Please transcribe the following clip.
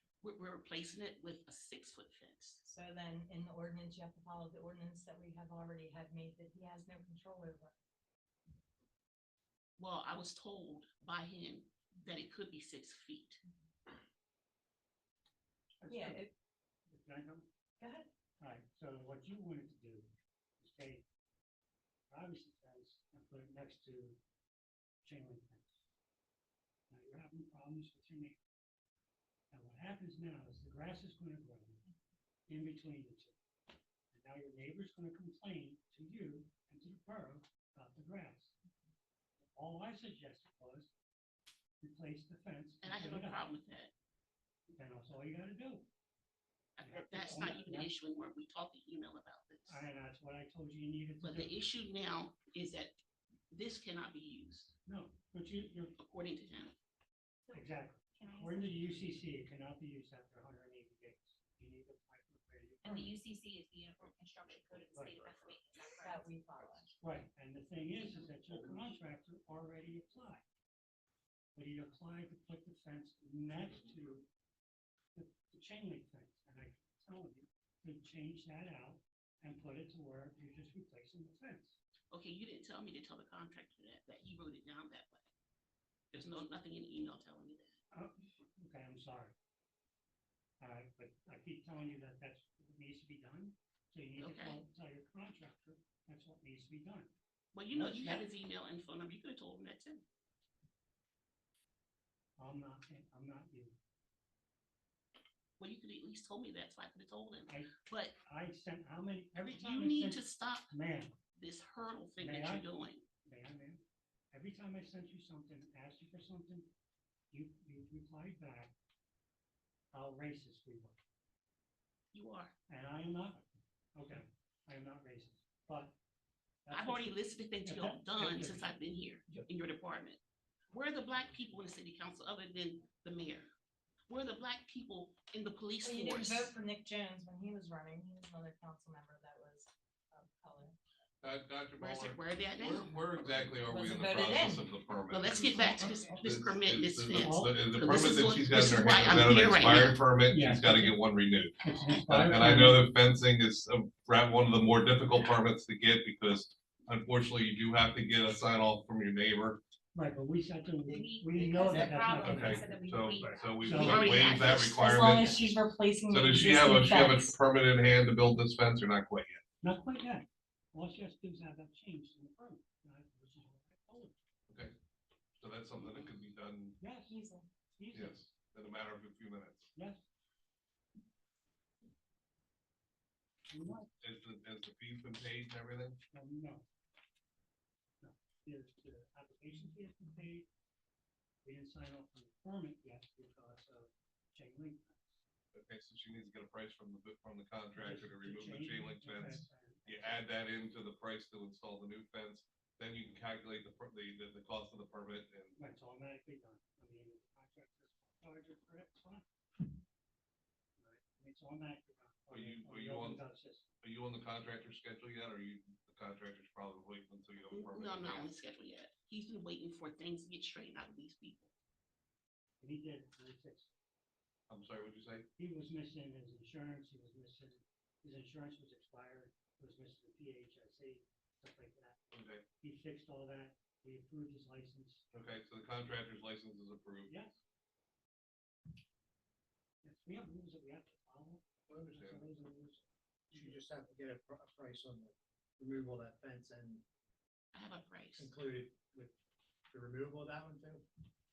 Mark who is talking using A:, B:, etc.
A: We're, we're replacing it with a six-foot fence.
B: So then in the ordinance, you have to follow the ordinance that we have already had made that he has no control over.
A: Well, I was told by him that it could be six feet.
B: Yeah, it-
C: Can I come?
B: go ahead.
C: All right, so what you wanted to do is take privacy fence and put it next to chain link fence. Now you're having problems with your neighbor. Now what happens now is the grass is gonna grow in between the two. And now your neighbor's gonna complain to you and to the borough about the grass. All I suggested was replace the fence.
A: And I have
C: put
A: no
C: it up.
A: problem with that.
C: Then that's all you gotta do.
A: I- That's not even an issue anymore. We talked to email about this.
C: And that's what I told you you needed to
A: But the
C: do.
A: issue now is that this cannot be used,
C: No, but you, you're,
A: according to him.
C: exactly.
D: Can I,
C: According to the UCC, it cannot be used after hundred and eighty days. You need to apply for a variety of
D: and the
C: permits.
D: UCC is the Uniform Construction Code of the State of Pennsylvania, is that
B: That
D: correct?
B: we follow.
C: Right, and the thing is, is that your contractor already applied. But he applied to put the fence next to the the chain link fence, and I told you to change that out and put it to where you're just replacing the fence.
A: Okay, you didn't tell me to tell the contractor that, that he wrote it down that way. There's no, nothing in the email telling me that.
C: Oh, okay, I'm sorry. All right, but I keep telling you that that's what needs to be done, so you need to
A: Okay.
C: tell, tell your contractor, that's what needs to be done.
A: Well, you know,
C: Yes,
A: you have
C: ma'am.
A: his email and phone number. You could have told him that too.
C: I'm not, I'm not you.
A: Well, you could at least told me that, so I could have told him.
C: I-
A: But
C: I sent how many, every time
A: you
C: I
A: need to
C: sent,
A: stop
C: ma'am,
A: this hurdle thing
C: May
A: that
C: I?
A: you're doing.
C: ma'am, ma'am, every time I sent you something, asked you for something, you, you replied back how racist we were.
A: You are.
C: And I am not, okay, I am not racist, but. that's
A: I've
C: what-
A: already listed things
C: if
A: you have
C: that- if-
A: done
C: if-
A: since I've been here in your department. Where are the black people in the city council other than the mayor? Where are the black people in the police
B: Well, you didn't
A: force?
B: vote for Nick Jones when he was running. He was another council member that was of color.
E: Uh, Dr.
A: Where's
E: Muller,
A: it, where are they at
E: where,
A: now?
E: where exactly are we
B: Was
E: in
B: it
E: the
B: voted in?
E: process of the permit?
A: Well, let's get back to this, this
E: The-
A: permit,
E: the-
A: this
E: the-
A: fence.
C: Well,
E: The, the
A: this
E: permit
A: is
E: that
A: what-
E: she's
A: this
E: got in
A: is
E: her
A: why
E: hand,
A: I'm
E: is that an
A: here right now.
E: expired permit?
C: Yeah.
E: She's gotta get one renewed.
C: it's
E: And
C: inspired
E: and I
C: by-
E: know that fencing is a- ra- one of the more difficult permits to get because unfortunately you do have to get a sign off from your neighbor.
C: Right, but we sent them, we
D: We-
C: we know
D: because the
C: that that's not.
D: problem
C: gonna
E: Okay,
D: is
C: happen.
D: that we
E: so,
D: waive that.
E: so we
C: So- Already
E: waive
A: have
E: that
A: this. As
B: As long as
E: requirement.
B: she's replacing.
E: So
B: the
E: does she have a,
B: existing
E: she have a
B: fence.
E: permit in hand to build this fence or not quite yet?
C: Not quite yet. All she has to do is have that changed in the permit. and I- which is what I told her.
E: So that's something that could be done,
C: Yes,
B: He's a-
C: easy,
E: yes, in a matter of a few minutes.
C: yes. You know,
E: Is the, is the fee been paid and everything?
C: No, no. No, there's the application fee has been paid. We didn't sign off on the permit yet because of chain link. fence.
E: Okay, so she needs to get a price from the, from the contractor to
C: Just
E: remove the chain link fence.
C: and-
E: You add that into the price to install the new fence, then you can calculate the, per- the, the- the cost of the permit and
C: That's automatically done. I mean, the contractor's charged for it, it's fine. Right, and It's automatically done. on
E: Are
C: the-
E: you-
C: on
E: are
C: the
E: you
C: open
E: on-
C: dot system.
E: are you on the contractor's schedule yet? Or you, the contractor's probably waiting until you have a permit?
A: Mm, No,
E: in
A: I'm not on
E: hand?
A: the schedule yet. He's been waiting for things to get straightened out with these people.
C: And he did, it, and he fixed it.
E: I'm sorry, what'd you say?
C: He was missing his insurance, he was missing, his insurance was expired, he was missing the PHIC, E, stuff like that.
E: Okay,
C: He fixed all that. We approved his license.
E: okay, so the contractor's license is approved.
C: Yes. Yes, we have rules that we have to follow.
E: I
C: There's
E: understand.
C: always a rules.
F: You just have to get a pr- a price on the removal of that fence and
A: I have a price.
F: include it with the removal of that one too?